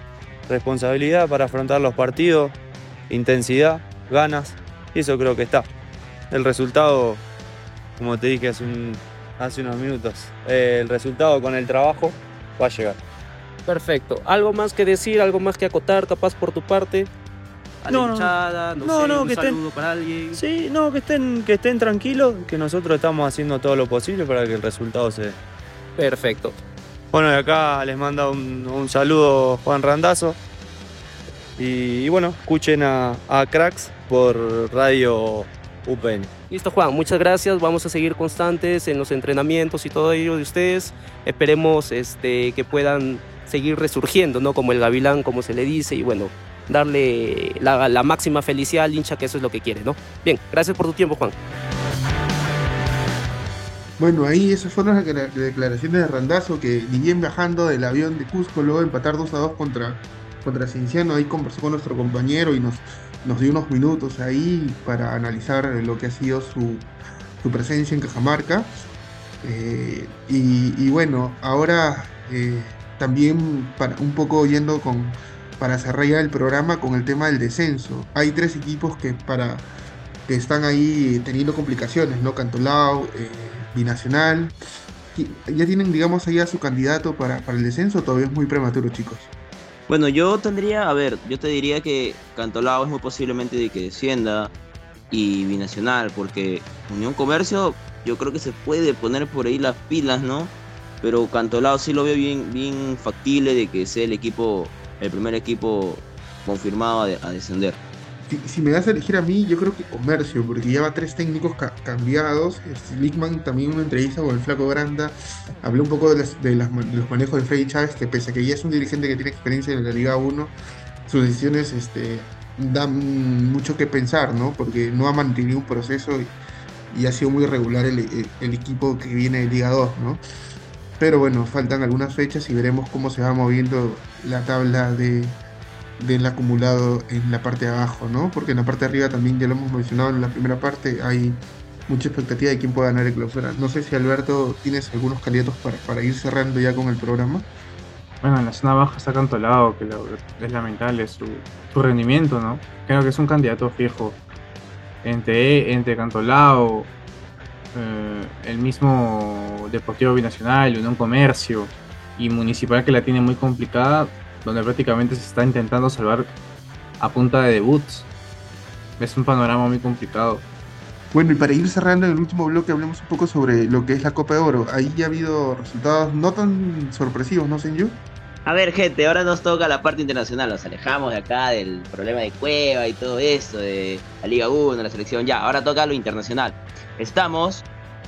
responsabilidad para afrontar los partidos, intensidad, ganas, y eso creo que está. El resultado, como te dije hace unos minutos, eh, el resultado con el trabajo va a llegar. Perfecto. ¿Algo más que decir, algo más que acotar, capaz por tu parte? A No, no. hinchada, no, No, sé, no, un que estén- saludo para alguien. Sí, no, que estén, que estén tranquilos, que nosotros estamos haciendo todo lo posible para que el resultado se dé. Perfecto. Bueno, y acá les manda un, un saludo Juan Randazo. Y, y bueno, escuchen a, a Cracks por Radio UPN. Listo, Juan, muchas gracias. Vamos a seguir constantes en los entrenamientos y todo ello de ustedes. Esperemos este, que puedan seguir resurgiendo, ¿no? Como el gavilán, como se le dice, y bueno, darle la, máxima felicidad al hincha, que eso es lo que quiere, ¿no? Bien, gracias por tu tiempo, Juan. Bueno, ahí esas fueron las declara- declaraciones de Randazo que bien viajando del avión de Cusco, luego empatar 2 a 2 contra, contra Cienciano, ahí conversó con nuestro compañero y nos, nos dio unos minutos ahí para analizar lo que ha sido su, su presencia en Cajamarca. Eh, y, y bueno, ahora eh, también para, un poco yendo con, para cerrar ya el programa con el tema del descenso. Hay tres equipos que para que están ahí teniendo complicaciones, ¿no? Cantolao, eh, Binacional. ¿Ya tienen, digamos, ahí a su candidato para, para el descenso todavía es muy prematuro, chicos? Bueno, yo tendría, a ver, yo te diría que Cantolao es muy posiblemente de que descienda y Binacional, porque Unión Comercio yo creo que se puede poner por ahí las pilas, ¿no? Pero Cantolao sí lo veo bien, bien factible de que sea el equipo, el primer equipo confirmado a, de- a descender. Si, me das a elegir a mí, yo creo que Comercio, porque lleva tres técnicos ca- cambiados. Este, Lickman también en una entrevista con el Flaco Granda habló un poco de, las- de las los manejos de Freddy Chávez, que pese a que ya es un dirigente que tiene experiencia en la Liga 1, sus decisiones este, dan mucho que pensar, ¿no? Porque no ha mantenido un proceso y, ha sido muy irregular el, el- el equipo que viene de Liga 2, ¿no? Pero bueno, faltan algunas fechas y veremos cómo se va moviendo la tabla de, del acumulado en la parte de abajo, ¿no? Porque en la parte de arriba también ya lo hemos mencionado en la primera parte, hay mucha expectativa de quién pueda ganar el clausura. No sé si Alberto tienes algunos candidatos para, para ir cerrando ya con el programa. Bueno, en la zona baja está Cantolao, que es lamentable su, su rendimiento, ¿no? Creo que es un candidato fijo. Entre, entre Cantolao, eh, el mismo Deportivo Binacional, Unión Comercio y Municipal que la tiene muy complicada, donde prácticamente se está intentando salvar a punta de debuts. Es un panorama muy complicado. Bueno, y para ir cerrando en el último bloque, hablemos un poco sobre lo que es la Copa de Oro. Ahí ya ha habido resultados no tan sorpresivos, ¿no, Senju? A ver, gente, ahora nos toca la parte internacional. Nos alejamos de acá del problema de Cueva y todo eso, de la Liga 1, la selección. Ya, ahora toca lo internacional. Estamos